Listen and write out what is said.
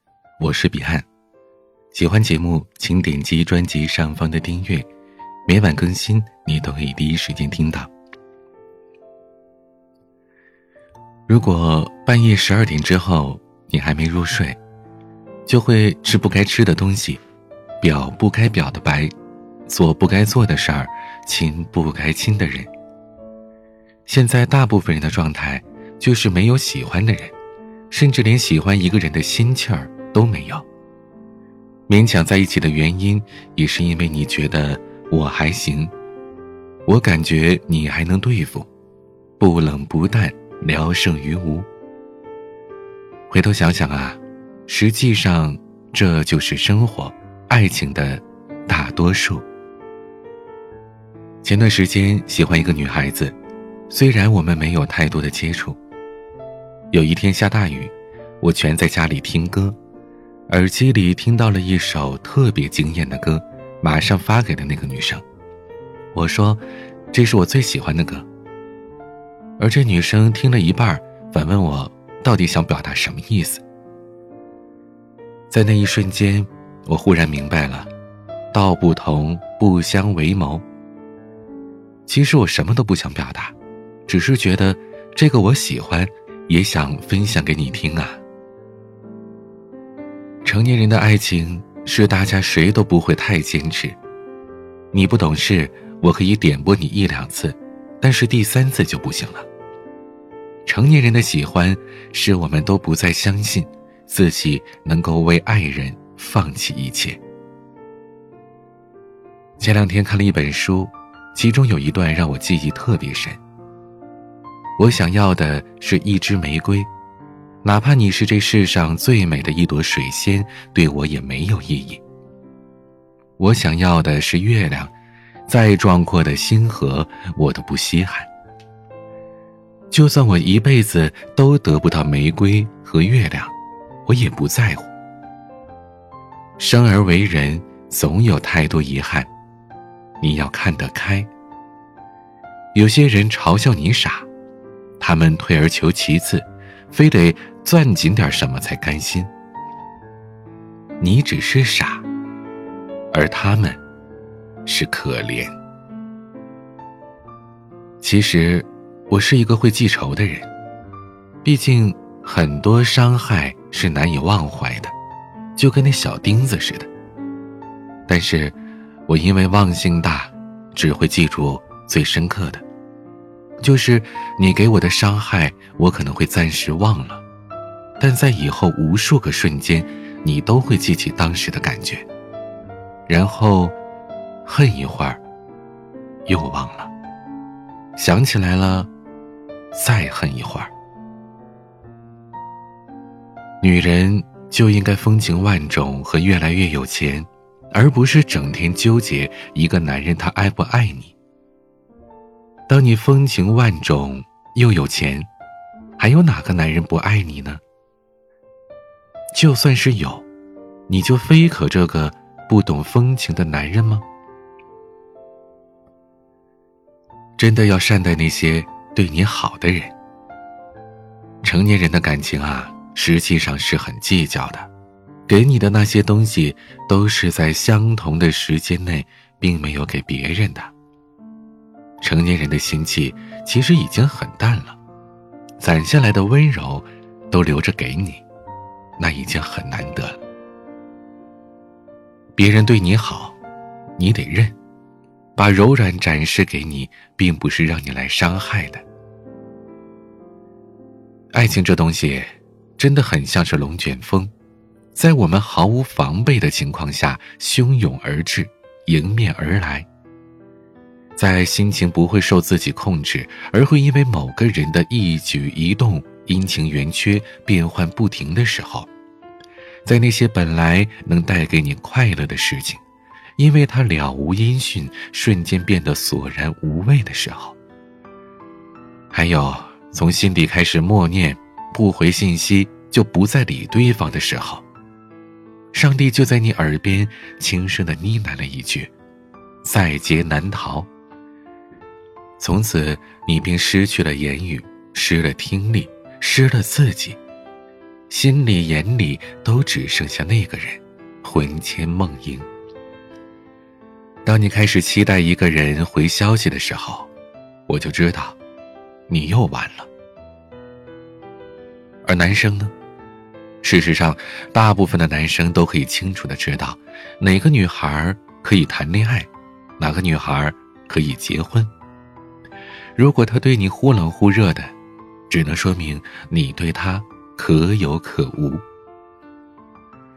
我是彼岸，喜欢节目请点击专辑上方的订阅，每晚更新你都可以第一时间听到。如果半夜十二点之后你还没入睡，就会吃不该吃的东西，表不该表的白，做不该做的事儿，亲不该亲的人。现在大部分人的状态。就是没有喜欢的人，甚至连喜欢一个人的心气儿都没有。勉强在一起的原因，也是因为你觉得我还行，我感觉你还能对付，不冷不淡，聊胜于无。回头想想啊，实际上这就是生活，爱情的大多数。前段时间喜欢一个女孩子，虽然我们没有太多的接触。有一天下大雨，我全在家里听歌，耳机里听到了一首特别惊艳的歌，马上发给了那个女生。我说：“这是我最喜欢的歌。”而这女生听了一半，反问我到底想表达什么意思。在那一瞬间，我忽然明白了，道不同不相为谋。其实我什么都不想表达，只是觉得这个我喜欢。也想分享给你听啊。成年人的爱情是大家谁都不会太坚持，你不懂事，我可以点拨你一两次，但是第三次就不行了。成年人的喜欢是我们都不再相信自己能够为爱人放弃一切。前两天看了一本书，其中有一段让我记忆特别深。我想要的是一支玫瑰，哪怕你是这世上最美的一朵水仙，对我也没有意义。我想要的是月亮，再壮阔的星河我都不稀罕。就算我一辈子都得不到玫瑰和月亮，我也不在乎。生而为人，总有太多遗憾，你要看得开。有些人嘲笑你傻。他们退而求其次，非得攥紧点什么才甘心。你只是傻，而他们是可怜。其实，我是一个会记仇的人，毕竟很多伤害是难以忘怀的，就跟那小钉子似的。但是，我因为忘性大，只会记住最深刻的。就是你给我的伤害，我可能会暂时忘了，但在以后无数个瞬间，你都会记起当时的感觉，然后恨一会儿，又忘了，想起来了，再恨一会儿。女人就应该风情万种和越来越有钱，而不是整天纠结一个男人他爱不爱你。当你风情万种又有钱，还有哪个男人不爱你呢？就算是有，你就非可这个不懂风情的男人吗？真的要善待那些对你好的人。成年人的感情啊，实际上是很计较的，给你的那些东西都是在相同的时间内，并没有给别人的。成年人的心气其实已经很淡了，攒下来的温柔，都留着给你，那已经很难得了。别人对你好，你得认，把柔软展示给你，并不是让你来伤害的。爱情这东西，真的很像是龙卷风，在我们毫无防备的情况下汹涌而至，迎面而来。在心情不会受自己控制，而会因为某个人的一举一动阴晴圆缺变幻不停的时候，在那些本来能带给你快乐的事情，因为它了无音讯，瞬间变得索然无味的时候，还有从心底开始默念不回信息就不再理对方的时候，上帝就在你耳边轻声的呢喃了一句：“在劫难逃。”从此，你便失去了言语，失了听力，失了自己，心里眼里都只剩下那个人，魂牵梦萦。当你开始期待一个人回消息的时候，我就知道，你又完了。而男生呢？事实上，大部分的男生都可以清楚的知道，哪个女孩可以谈恋爱，哪个女孩可以结婚。如果他对你忽冷忽热的，只能说明你对他可有可无。